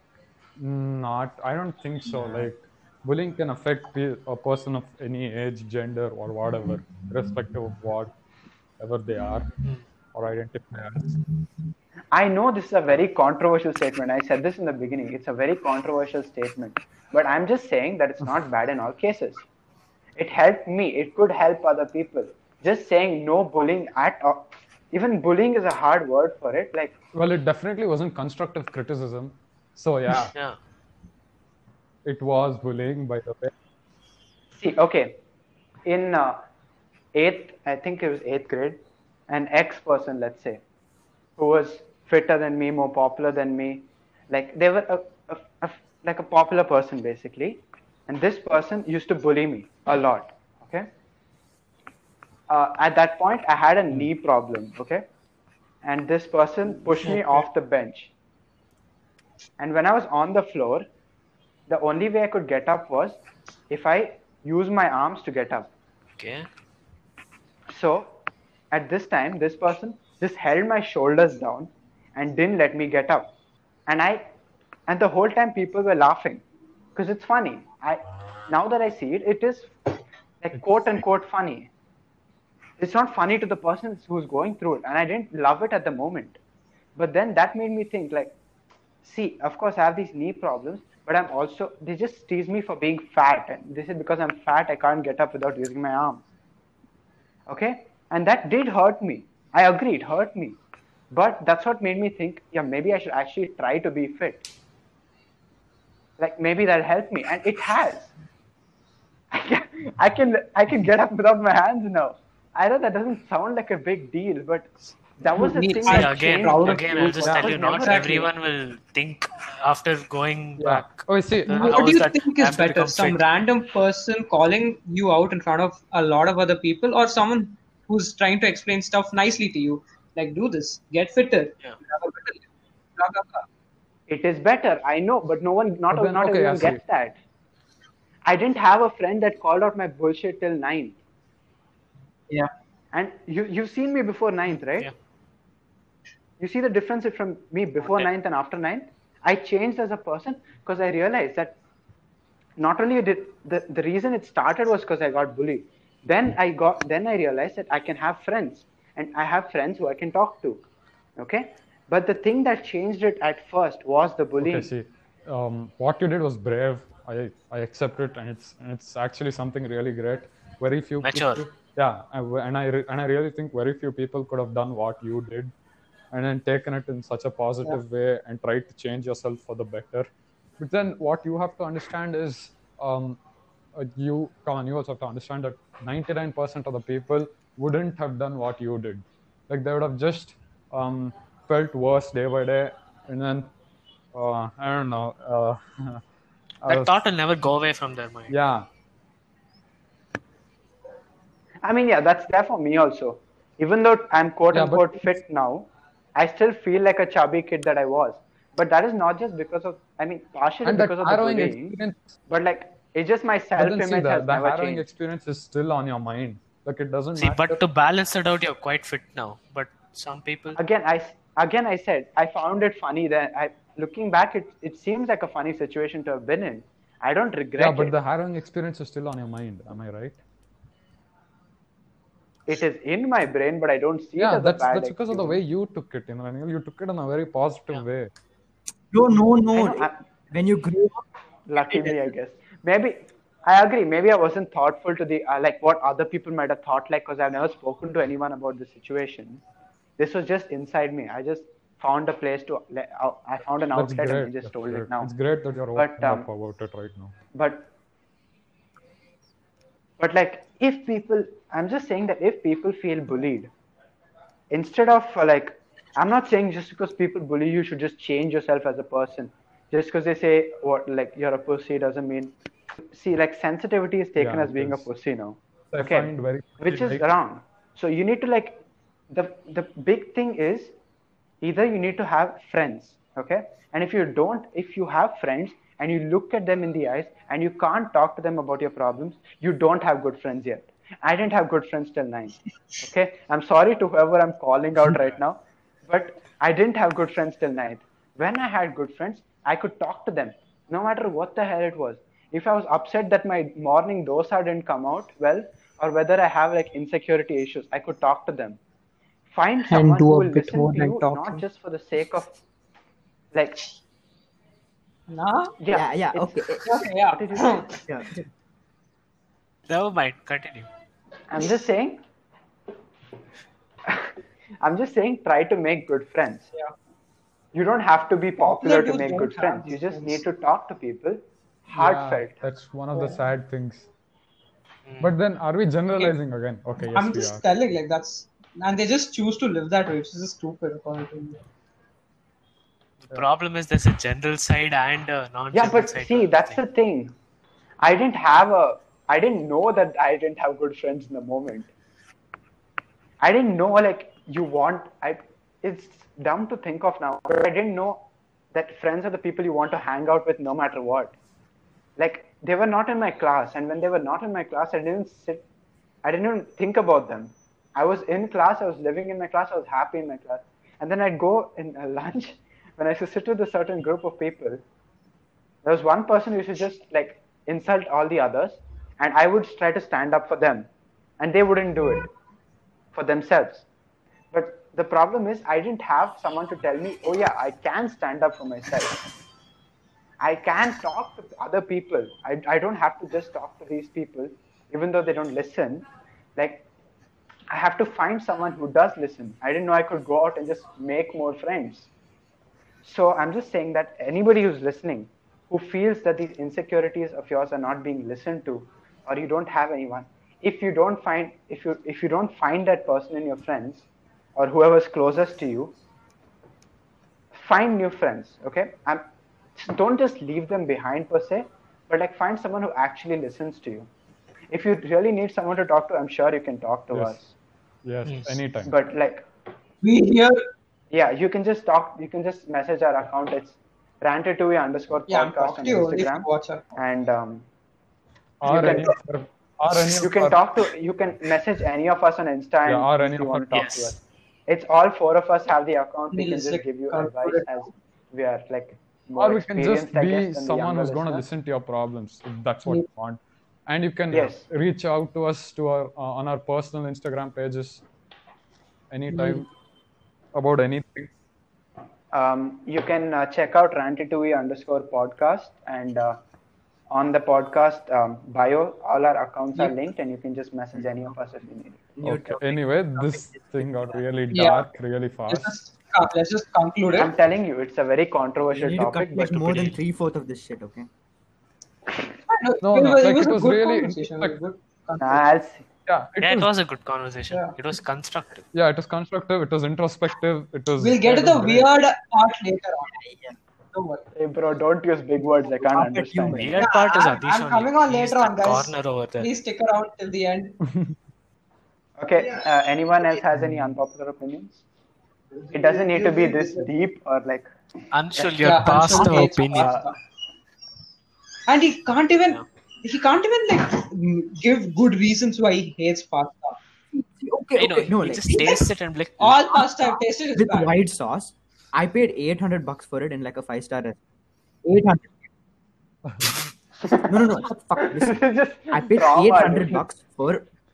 Not, I don't think so. Like, bullying can affect pe- a person of any age, gender, or whatever, irrespective of what, ever they are Hmm. or identify as. I know this is a very controversial statement. I said this in the beginning. It's a very controversial statement. But I'm just saying that it's not bad in all cases. It helped me. It could help other people. Just saying no bullying at all. Even bullying is a hard word for it. Like, Well, it definitely wasn't constructive criticism. So, yeah, Yeah. it was bullying, by the way. see, okay. In uh, eighth, I think it was eighth grade, an ex person, let's say, who was fitter than me, more popular than me. Like they were a, a, a, like a popular person basically, and this person used to bully me a lot. Okay. Uh, at that point, I had a knee problem. Okay, and this person pushed me off the bench. And when I was on the floor, the only way I could get up was if I use my arms to get up. Okay. So at this time, this person just held my shoulders down and didn't let me get up. And I and the whole time people were laughing. Because it's funny. I now that I see it, it is like quote unquote funny. It's not funny to the person who's going through it. And I didn't love it at the moment. But then that made me think like, see, of course I have these knee problems, but I'm also they just tease me for being fat. And this is because I'm fat, I can't get up without using my arms okay and that did hurt me i agree it hurt me but that's what made me think yeah maybe i should actually try to be fit like maybe that'll help me and it has i can i can, I can get up without my hands now i know that doesn't sound like a big deal but that was the Me- thing See, I that again, changed proud of again, you I'll just for tell that. you, not Exactly. everyone will think after going Yeah. back. Oh, see, Uh, What How do is you that think is after better? become Some fit? random person calling you out in front of a lot of other people, or someone who's trying to explain stuff nicely to you, like do this, get fitter. Yeah. you have a better life, blah, blah, blah. it is better i know but no one not, But then, not okay, everyone I see. gets that i didn't have a friend that called out my bullshit till 9 Yeah. and you you've seen me before ninth right Yeah. You see the difference from me before Okay. ninth and after ninth. I changed as a person because I realized that not only did the, the reason it started was because I got bullied. Then I got then I realized that I can have friends and I have friends who I can talk to. Okay. But the thing that changed it at first was the bullying. Okay, see, um, what you did was brave. I, I accept it, and it's and it's actually something really great. Very few Mature. people- yeah, I w- and I re- and I really think very few people could have done what you did, and then taken it in such a positive way and tried to change yourself for the better. But then what you have to understand is, um, uh, you come on, you also have to understand that 99% of the people wouldn't have done what you did. Like they would have just um, felt worse day by day, and then uh, I don't know. Uh, I That was- thought will never go away from their mind. yeah, I mean, yeah, that's there for me also. Even though I'm quote Yeah, but- unquote fit now, I still feel like a chubby kid that I was. But that is not just because of, I mean, partially and that because of the harrowing bullying, experience. but like it's just my I self didn't see image that. has The never harrowing changed. experience is still on your mind. Like it doesn't See, matter. but to balance it out, you're quite fit now. But some people, again, I s- again I said I found it funny that I looking back, it it seems like a funny situation to have been in. I don't regret yeah, but it. the harrowing experience is still on your mind. Am I right? it is in my brain, but I don't see it Yeah, as a that's bad that's because of the way you took it, Imranil. You took it in a very positive Yeah. way. No, no, I no. know, I- when you grow up, lucky me i guess maybe i agree maybe i wasn't thoughtful to the uh, like what other people might have thought like because i've never spoken to anyone about the situation this was just inside me i just found a place to le- out- i found an That's outlet great. and I just that's told great. it now It's great that you're But, open up um, about it right now. but but like if people i'm just saying that if people feel bullied instead of uh, like i'm not saying just because people bully you should just change yourself as a person just because they say what like you're a pussy doesn't mean see like sensitivity is taken Yeah, as being a because- pussy now I okay find very which is like- wrong so you need to like the the big thing is either you need to have friends okay and if you don't if you have friends and you look at them in the eyes and you can't talk to them about your problems you don't have good friends yet i didn't have good friends till 9 okay i'm sorry to whoever i'm calling out right now but i didn't have good friends till 9 when i had good friends i could talk to them no matter what the hell it was if i was upset that my morning dosa didn't come out well or whether i have like insecurity issues i could talk to them find someone do who a will bit listen more to than you, talking. not just for the sake of like Nah. yeah yeah, yeah, it's- okay. Okay, yeah. What did you say? Yeah. never mind. Continue. I'm just saying. I'm just saying. Try to make good friends. Yeah. You don't have to be popular Popular to make dudes good don't friends. have You just friends. need to talk to people. Yeah, Heartfelt. that's one of the Oh. sad things. Mm. But then, are we generalizing again? Okay, yes, I'm we just are. telling like that's and they just choose to live that way, which is just stupid according to me. The problem is there's a general side and a non-general Yeah, but side. see, that's the thing. I didn't have a. I didn't know that I didn't have good friends in the moment. I didn't know like you want. I. It's dumb to think of now, but I didn't know that friends are the people you want to hang out with no matter what. Like they were not in my class, and when they were not in my class, I didn't sit. I didn't even think about them. I was in class. I was living in my class. I was happy in my class. And then I'd go in uh, lunch when I used to sit with a certain group of people there was one person who used to just like insult all the others and i would try to stand up for them and they wouldn't do it for themselves but the problem is i didn't have someone to tell me oh yeah i can stand up for myself i can talk to other people i, I don't have to just talk to these people even though they don't listen like i have to find someone who does listen i didn't know i could go out and just make more friends so I'm just saying that anybody who's listening who feels that these insecurities of yours are not being listened to or you don't have anyone, if you don't find if you if you don't find that person in your friends or whoever's closest to you, find new friends. Okay? I'm, don't just leave them behind per se, but like find someone who actually listens to you. If you really need someone to talk to, I'm sure you can talk to Yes. us. Yes, Yes. anytime. But like We here yeah, you can just talk. You can just message our account. It's ranted2a underscore yeah, I'm podcast talking on to you only if you Instagram. watch our And um, or, you any can- of our- or any you of can our- talk to, you can message any of us on Insta. and Yeah, or if any you of want our- to talk to Yes. us. It's all four of us have the account. We Neil can is just like give you corporate. advice as we are like more or we can just experienced, I guess, be than the someone younger who's going to listeners. listen to your problems if that's what you want and you can Yes. reach out to us to our uh, on our personal instagram pages anytime about anything Um, you can uh, check out Rantitouille underscore podcast and uh, on the podcast um, bio, all our accounts are linked, and you can just message any of us if you need it. New okay topic. anyway this thing got really Yeah. dark really Let's fast just, uh, let's just conclude I'm it. telling you, it's a very You controversial need to cut topic, like but more than three fourth of this shit, okay? No, no, like, it was a good really- conversation, like- a good conversation. I'll see. yeah it, yeah, it was, was a good conversation. Yeah. It was constructive. yeah it was constructive it was introspective it was We'll get to it the was great. weird part later on. Don't worry. Hey, bro, don't use big words. I can't Stop it, you understand. The it. weird part is I'm- Adish I'm coming on He's later the on, guys. Corner over there. Please stick around till the end. Okay, uh, anyone else has any unpopular opinions? It doesn't need to be this deep or like. Anshul, Yeah, Uh, you're I'm past sorry, the it's opinion. past the- And he can't even he can't even like m- give good reasons why he hates pasta. Okay, you know, okay, no, he like just tastes it and be like, All pasta I've tasted is with bad. white sauce. I paid eight hundred bucks for it in like a five star restaurant. Eight hundred. no, no, no. Fuck, this listen. is just I paid trauma, eight hundred dude. bucks for